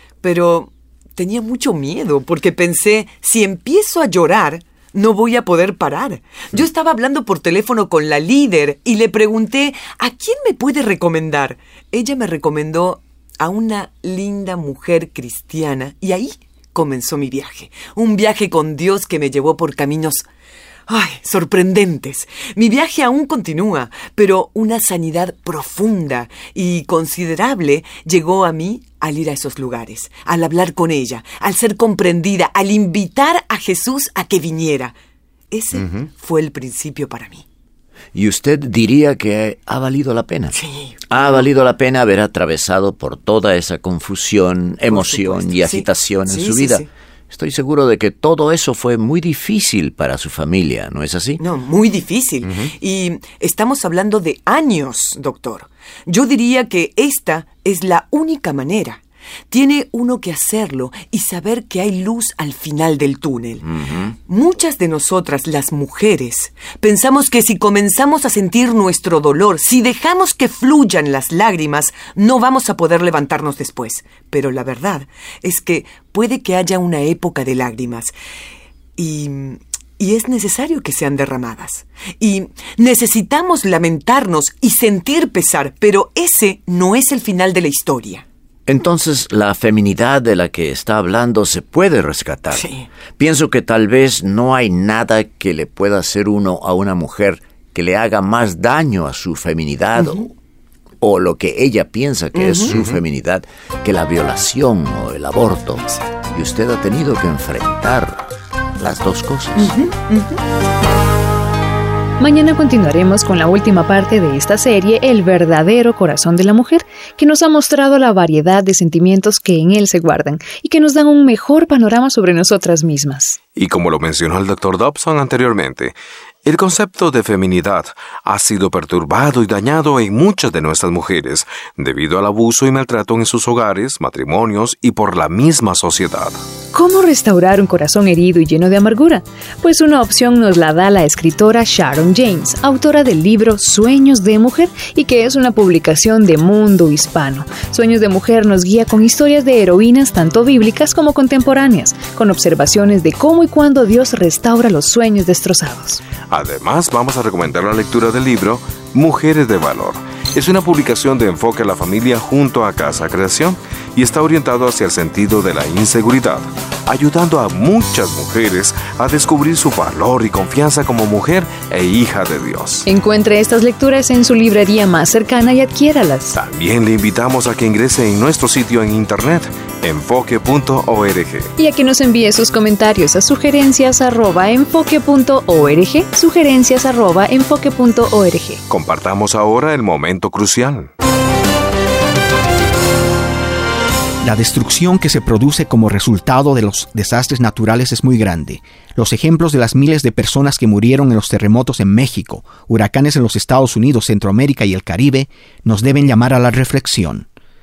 pero tenía mucho miedo porque pensé, si empiezo a llorar, no voy a poder parar. Yo estaba hablando por teléfono con la líder y le pregunté, ¿a quién me puede recomendar? Ella me recomendó a una linda mujer cristiana y ahí comenzó mi viaje. Un viaje con Dios que me llevó por caminos Ay, sorprendentes. Mi viaje aún continúa, pero una sanidad profunda y considerable llegó a mí al ir a esos lugares, al hablar con ella, al ser comprendida, al invitar a Jesús a que viniera. Ese fue el principio para mí. ¿Y usted diría que ha valido la pena? Sí. Ha valido la pena haber atravesado por toda esa confusión, emoción y Sí. agitación en Sí, su vida. sí. Estoy seguro de que todo eso fue muy difícil para su familia, ¿no es así? No, muy difícil. Y estamos hablando de años, doctor. Yo diría que esta es la única manera. Tiene uno que hacerlo y saber que hay luz al final del túnel. Muchas de nosotras, las mujeres, pensamos que si comenzamos a sentir nuestro dolor, si dejamos que fluyan las lágrimas, no vamos a poder levantarnos después. Pero la verdad es que puede que haya una época de lágrimas. Y, y es necesario que sean derramadas. Y necesitamos lamentarnos y sentir pesar, pero ese no es el final de la historia. Entonces, la feminidad de la que está hablando se puede rescatar. Pienso que tal vez no hay nada que le pueda hacer uno a una mujer que le haga más daño a su feminidad o, o lo que ella piensa que es su feminidad que la violación o el aborto. Y usted ha tenido que enfrentar las dos cosas. Mañana continuaremos con la última parte de esta serie, El verdadero corazón de la mujer, que nos ha mostrado la variedad de sentimientos que en él se guardan y que nos dan un mejor panorama sobre nosotras mismas. Y como lo mencionó el Dr. Dobson anteriormente, el concepto de feminidad ha sido perturbado y dañado en muchas de nuestras mujeres debido al abuso y maltrato en sus hogares, matrimonios y por la misma sociedad. ¿Cómo restaurar un corazón herido y lleno de amargura? Pues una opción nos la da la escritora Sharon James, autora del libro Sueños de Mujer y que es una publicación de Mundo Hispano. Sueños de Mujer nos guía con historias de heroínas tanto bíblicas como contemporáneas, con observaciones de cómo y cuándo Dios restaura los sueños destrozados. Además, vamos a recomendar la lectura del libro Mujeres de Valor. Es una publicación de enfoque a la familia junto a Casa Creación y está orientado hacia el sentido de la inseguridad, ayudando a muchas mujeres a descubrir su valor y confianza como mujer e hija de Dios. Encuentre estas lecturas en su librería más cercana y adquiéralas. También le invitamos a que ingrese en nuestro sitio en internet, enfoque.org. Y a que nos envíe sus comentarios a sugerencias arroba enfoque.org, sugerencias arroba enfoque.org. Compartamos ahora el momento crucial. La destrucción que se produce como resultado de los desastres naturales es muy grande. Los ejemplos de las miles de personas que murieron en los terremotos en México, huracanes en los Estados Unidos, Centroamérica y el Caribe nos deben llamar a la reflexión.